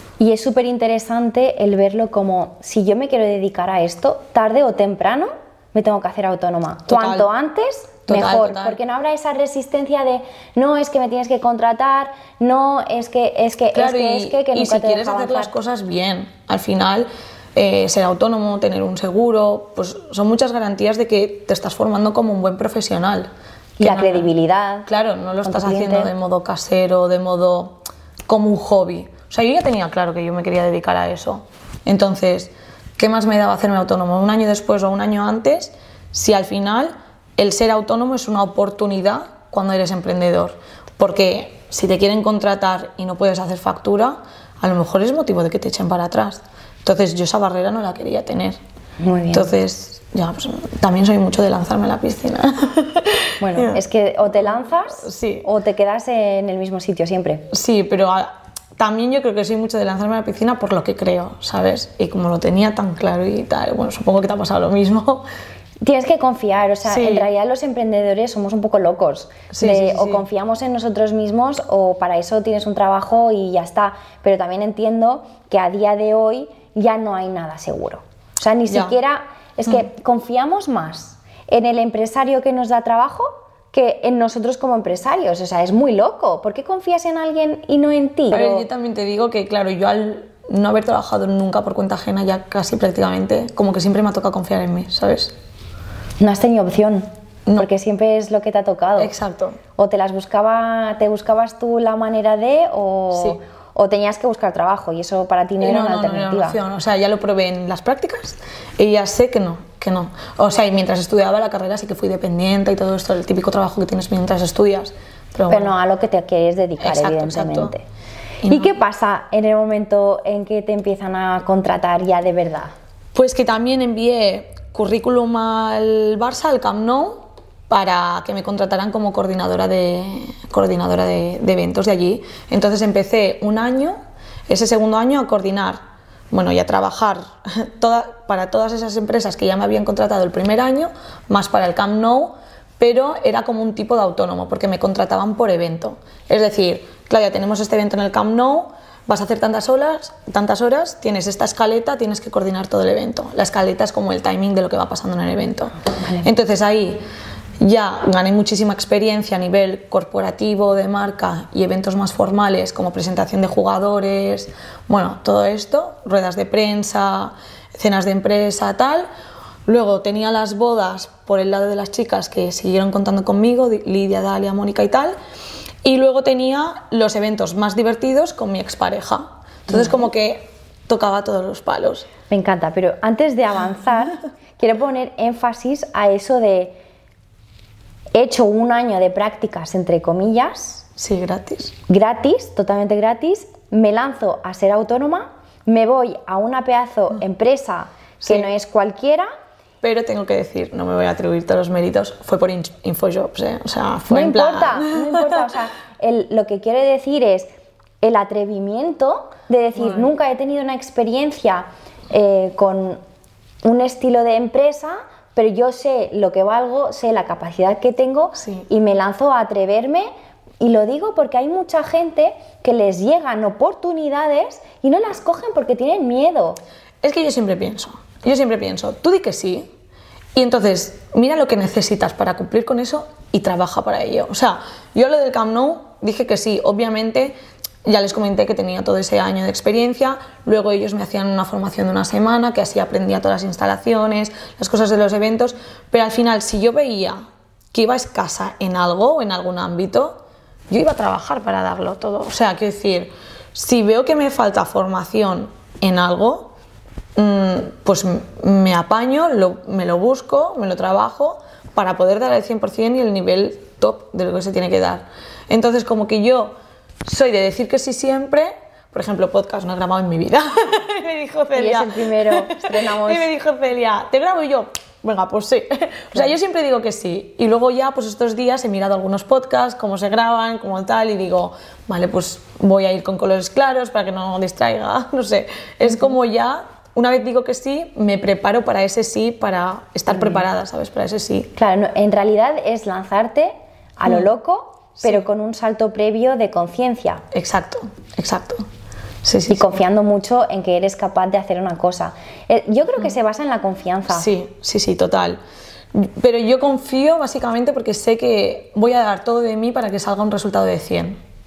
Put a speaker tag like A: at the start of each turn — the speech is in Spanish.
A: Y es súper interesante el verlo como, si yo me quiero dedicar a esto, tarde o temprano me tengo que hacer autónoma. Cuanto antes, mejor, porque no habrá esa resistencia de, no, es que me tienes que contratar, no, es que, es que, es que, es que, que
B: y si quieres hacer las cosas bien, al final... Eh, ser autónomo, tener un seguro, pues son muchas garantías de que te estás formando como un buen profesional.
A: La credibilidad.
B: Claro, no lo estás haciendo de modo casero, de modo como un hobby. O sea, yo ya tenía claro que yo me quería dedicar a eso. Entonces, ¿qué más me daba hacerme autónomo? ¿Un año después o un año antes? Si al final el ser autónomo es una oportunidad cuando eres emprendedor. Porque si te quieren contratar y no puedes hacer factura, a lo mejor es motivo de que te echen para atrás. Entonces, yo esa barrera no la quería tener.
A: Muy bien.
B: Entonces, ya, pues, también soy mucho de lanzarme a la piscina.
A: Bueno, es que o te lanzas
B: sí.
A: o te quedas en el mismo sitio siempre.
B: Sí, pero también yo creo que soy mucho de lanzarme a la piscina por lo que creo, ¿sabes? Y como lo tenía tan claro y tal, bueno, supongo que te ha pasado lo mismo.
A: Tienes que confiar, o sea, en realidad los emprendedores somos un poco locos.
B: Sí,
A: o confiamos en nosotros mismos o para eso tienes un trabajo y ya está. Pero también entiendo que a día de hoy ya no hay nada seguro. O sea, ni siquiera es que mm. confiamos más en el empresario que nos da trabajo que en nosotros como empresarios. O sea, es muy loco. ¿Por qué confías en alguien y no en ti?
B: A ver, yo también te digo que, claro, yo al no haber trabajado nunca por cuenta ajena, ya casi prácticamente, como que siempre me ha tocado confiar en mí, ¿sabes?
A: No has tenido opción. Porque siempre es lo que te ha tocado.
B: Exacto.
A: O te las buscaba, te buscabas tú la manera de, o,
B: Sí
A: o tenías que buscar trabajo y eso para ti no era una alternativa.
B: No, no, no, o sea, ya lo probé en las prácticas y ya sé que no, que no. O sea, y mientras estudiaba la carrera sí que fui dependiente y todo esto, el típico trabajo que tienes mientras estudias. Pero,
A: pero no a lo que te quieres dedicar, evidentemente. ¿Y, ¿Y qué pasa en el momento en que te empiezan a contratar ya de verdad?
B: Pues que también envié currículum al Barça, al Camp Nou, para que me contrataran como coordinadora de, coordinadora de, eventos de allí. Entonces empecé un año, ese segundo año, a coordinar, bueno, y a trabajar toda, para todas esas empresas que ya me habían contratado el primer año, más para el Camp Nou, pero era como un tipo de autónomo, porque me contrataban por evento. Es decir, Claudia, tenemos este evento en el Camp Nou, vas a hacer tantas horas, tantas horas, tienes esta escaleta, tienes que coordinar todo el evento. La escaleta es como el timing de lo que va pasando en el evento. Entonces ahí ya gané muchísima experiencia a nivel corporativo, de marca y eventos más formales como presentación de jugadores, bueno, todo esto, ruedas de prensa, cenas de empresa, tal. Luego tenía las bodas por el lado de las chicas que siguieron contando conmigo, Lidia, Dalia, Mónica y tal. Y luego tenía los eventos más divertidos con mi expareja. Entonces como que tocaba todos los palos.
A: Me encanta, pero antes de avanzar, quiero poner énfasis a eso de he hecho un año de prácticas, entre comillas,
B: Sí, gratis.
A: gratis, totalmente gratis, me lanzo a ser autónoma, me voy a una pedazo empresa que
B: Sí.
A: no es cualquiera,
B: Pero tengo que decir, no me voy a atribuir todos los méritos, fue por In- Infojobs, ¿eh? O sea, fue
A: no
B: en plan-
A: importa, no importa, o sea, el- lo que quiero decir es el atrevimiento de decir, nunca he tenido una experiencia eh, con un estilo de empresa, pero yo sé lo que valgo, sé la capacidad que tengo
B: Sí.
A: y me lanzo a atreverme. Y lo digo porque hay mucha gente que les llegan oportunidades y no las cogen porque tienen miedo.
B: Es que yo siempre pienso, yo siempre pienso, tú di que sí, y entonces mira lo que necesitas para cumplir con eso y trabaja para ello. O sea, yo lo del Camp Nou dije que sí, obviamente ya les comenté que tenía todo ese año de experiencia, luego ellos me hacían una formación de una semana, que así aprendía todas las instalaciones, las cosas de los eventos, pero al final si yo veía que iba escasa en algo o en algún ámbito, yo iba a trabajar para darlo todo. O sea, quiero decir, si veo que me falta formación en algo, mm, pues me apaño, me lo busco, me lo trabajo para poder dar el 100% y el nivel top de lo que se tiene que dar. Entonces, como que yo soy de decir que sí siempre, por ejemplo, podcast no he grabado en mi vida. Y me dijo Celia.
A: el primero, estrenamos.
B: y me dijo Celia, ¿te grabo? Y yo, venga, pues sí. O sea, yo siempre digo que sí. Y luego ya, pues estos días he mirado algunos podcasts, cómo se graban, cómo tal, y digo, vale, pues voy a ir con colores claros para que no distraiga, no sé. Es como ya, una vez digo que sí, me preparo para ese sí, para estar preparada, ¿sabes? Para ese sí.
A: Claro, no, en realidad es lanzarte a
B: Mm.
A: lo loco, pero con un salto previo de conciencia
B: Exacto, exacto. Sí, sí.
A: y confiando mucho en que eres capaz de hacer una cosa. Eh, Yo creo que se basa en la confianza.
B: Mm. Sí, sí, sí, total. Pero yo confío básicamente porque sé que voy a dar todo de mí para que salga un resultado de 100.